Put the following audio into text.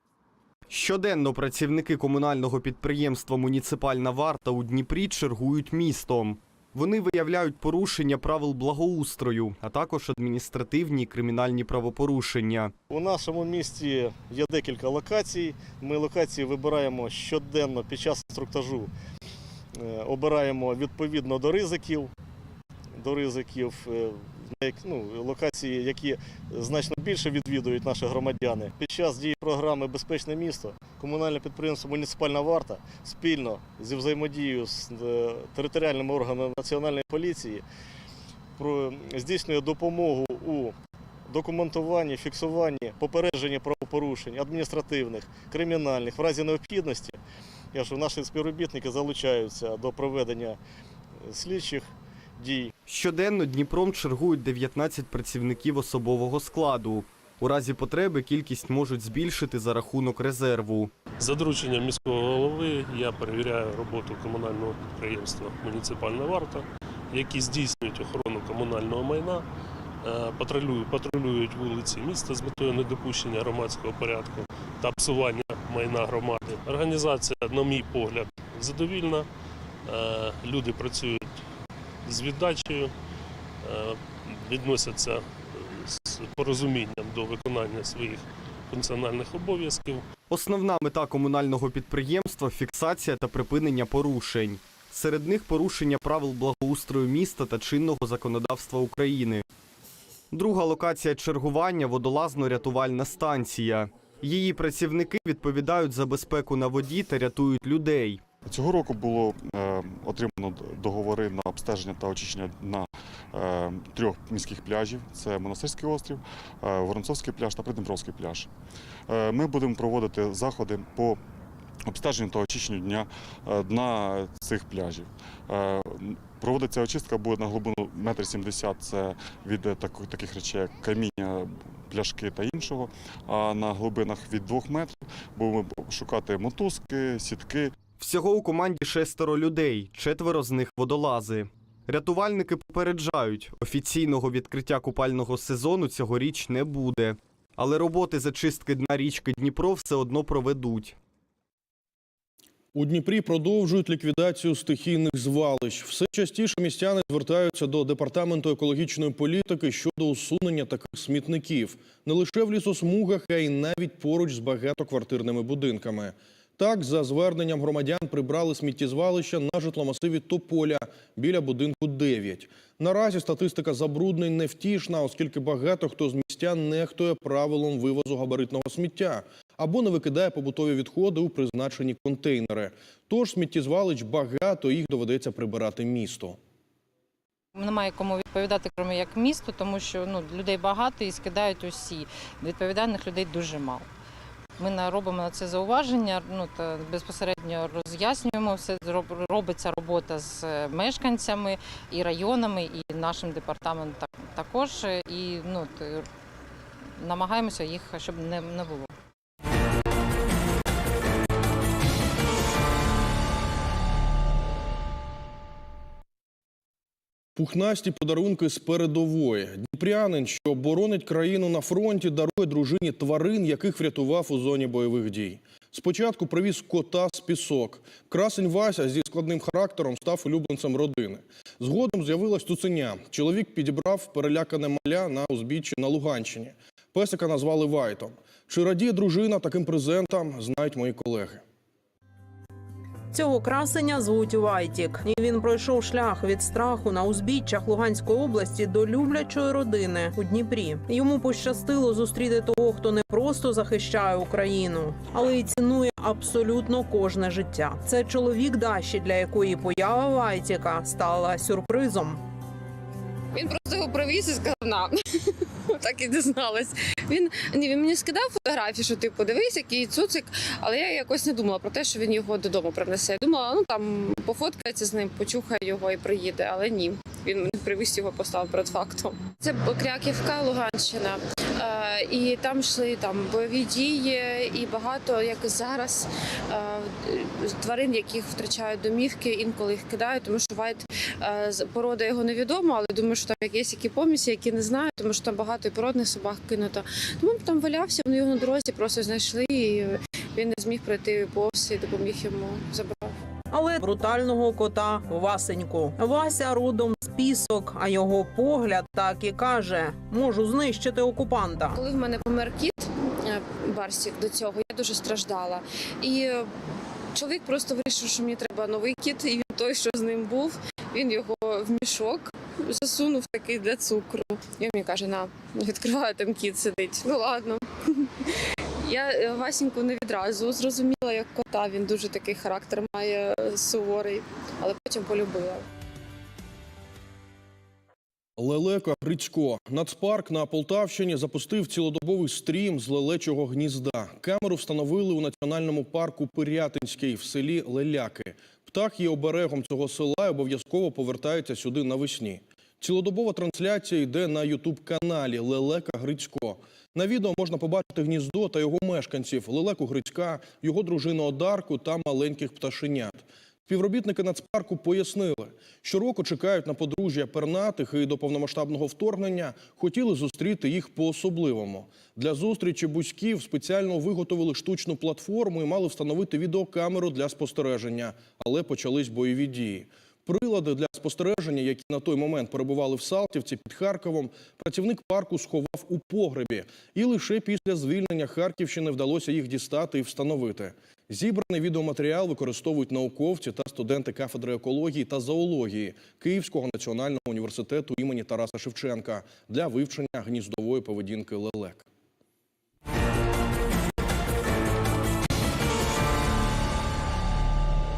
Щоденно працівники комунального підприємства Муніципальна варта у Дніпрі чергують містом. Вони виявляють порушення правил благоустрою, а також адміністративні і кримінальні правопорушення. У нашому місті є декілька локацій. Ми локації вибираємо щоденно під час інструктажу. Е, Обираємо відповідно до ризиків, до ризиків е, ну, локації, які значно більше відвідують наші громадяни. Під час дії програми Безпечне місто комунальне підприємство Муніципальна варта спільно зі взаємодією з е, територіальними органами Національної поліції здійснює допомогу у документуванні, фіксуванні, попередженні правопорушень адміністративних, кримінальних в разі необхідності. Я ж наші співробітники залучаються до проведення слідчих дій. Щоденно Дніпром чергують 19 працівників особового складу. У разі потреби кількість можуть збільшити за рахунок резерву. За дорученням міського голови я перевіряю роботу комунального підприємства Муніципальна варта, які здійснюють охорону комунального майна, е, патрулюють, патрулюють вулиці міста з метою недопущення громадського порядку та псування майна громади. Організація, на мій погляд, задовільна. Е, Люди працюють з віддачею, е, відносяться з порозумінням до виконання своїх функціональних обов'язків. Основна мета комунального підприємства фіксація та припинення порушень. Серед них порушення правил благоустрою міста та чинного законодавства України. Друга локація чергування водолазно-рятувальна станція. Її працівники відповідають за безпеку на воді та рятують людей. Цього року було е, отримано договори на обстеження та очищення на е, трьох міських пляжів: це Монастирський острів, е, Воронцовський пляж та Придніпровський пляж. Ми будемо проводити заходи по обстеженню та очищенню дня дна цих пляжів. Проводиться очистка буде на глибину 1,70 м, це від таких речей, як каміння, пляшки та іншого. А на глибинах від 2 метрів будемо шукати мотузки, сітки, Всього у команді шестеро людей, четверо з них водолази. Рятувальники попереджають, офіційного відкриття купального сезону цьогоріч не буде. Але роботи з очистки дна річки Дніпро все одно проведуть. У Дніпрі продовжують ліквідацію стихійних звалищ. Все частіше містяни звертаються до департаменту екологічної політики щодо усунення таких смітників не лише в лісосмугах, а й навіть поруч з багатоквартирними будинками. Так, за зверненням громадян прибрали сміттєзвалища на житломасиві Тополя біля будинку 9. Наразі статистика забруднень невтішна, оскільки багато хто з містян нехтує правилом вивозу габаритного сміття або не викидає побутові відходи у призначені контейнери. Тож сміттєзвалищ багато, їх доведеться прибирати місто. Немає кому відповідати, крім як місту, тому що ну, людей багато і скидають усі. Відповідальних людей дуже мало. Ми робимо на це зауваження, ну та безпосередньо роз'яснюємо все. Робиться робота з е, мешканцями і районами, і нашим департаментом також. І ну намагаємося їх, щоб не було. Пухнасті подарунки з передової. Дніпрянин, що боронить країну на фронті, дарує дружині тварин, яких врятував у зоні бойових дій. Спочатку привіз кота з пісок. Красень Вася зі складним характером став улюбленцем родини. Згодом з'явилась цуценя. Чоловік підібрав перелякане маля на узбіччі на Луганщині. Песика назвали Вайтом. Чи радіє дружина таким презентам, знають мої колеги. Цього красення звуть Вайтік. І він пройшов шлях від страху на узбіччях Луганської області до люблячої родини у Дніпрі. Йому пощастило зустріти того, хто не просто захищає Україну, але й цінує абсолютно кожне життя. Це чоловік Даші, для якої поява Вайтіка стала сюрпризом. Він просто його привіз і сказав на. Так і дізналась. Він ні, він мені скидав фотографії, що типу дивись, який цуцик, але я якось не думала про те, що він його додому принесе. Думала, ну там пофоткається з ним, почухає його і приїде, але ні. Він привіз його поставив перед фактом. Це Кряківка, Луганщина. Е, і там йшли там бойові дії, і багато, як і зараз, е, тварин, яких втрачають домівки, інколи їх кидають, тому що Вайт е, з- порода його невідома, але думаю, що там якісь які помісі, які не знаю, тому що там багато і породних собак кинуто. Тому він там валявся, вони його на дорозі просто знайшли, і він не зміг пройти повз і допоміг йому забрав. Але брутального кота Васеньку. Вася родом пісок, а його погляд так і каже: можу знищити окупанта. Коли в мене помер кіт е, Барсік до цього, я дуже страждала. І е, чоловік просто вирішив, що мені треба новий кіт, і він той, що з ним був, він його в мішок засунув такий для цукру. І він мені каже: на, відкриваю, там кіт сидить. Ну ладно. Я е, Васіньку не відразу зрозуміла, як кота. Він дуже такий характер має суворий, але потім полюбила. Лелека Грицько. Нацпарк на Полтавщині запустив цілодобовий стрім з лелечого гнізда. Камеру встановили у національному парку Пирятинський в селі Леляки. Птах є оберегом цього села і обов'язково повертається сюди навесні. Цілодобова трансляція йде на ютуб-каналі Лелека Грицько. На відео можна побачити гніздо та його мешканців Лелеку Грицька, його дружину Одарку та маленьких пташенят. Співробітники нацпарку пояснили, щороку чекають на подружжя пернатих і до повномасштабного вторгнення хотіли зустріти їх по-особливому. Для зустрічі бузьків спеціально виготовили штучну платформу і мали встановити відеокамеру для спостереження, але почались бойові дії. Прилади для спостереження, які на той момент перебували в Салтівці під Харковом, працівник парку сховав у погребі. І лише після звільнення Харківщини вдалося їх дістати і встановити. Зібраний відеоматеріал використовують науковці та студенти кафедри екології та зоології Київського національного університету імені Тараса Шевченка для вивчення гніздової поведінки лелек.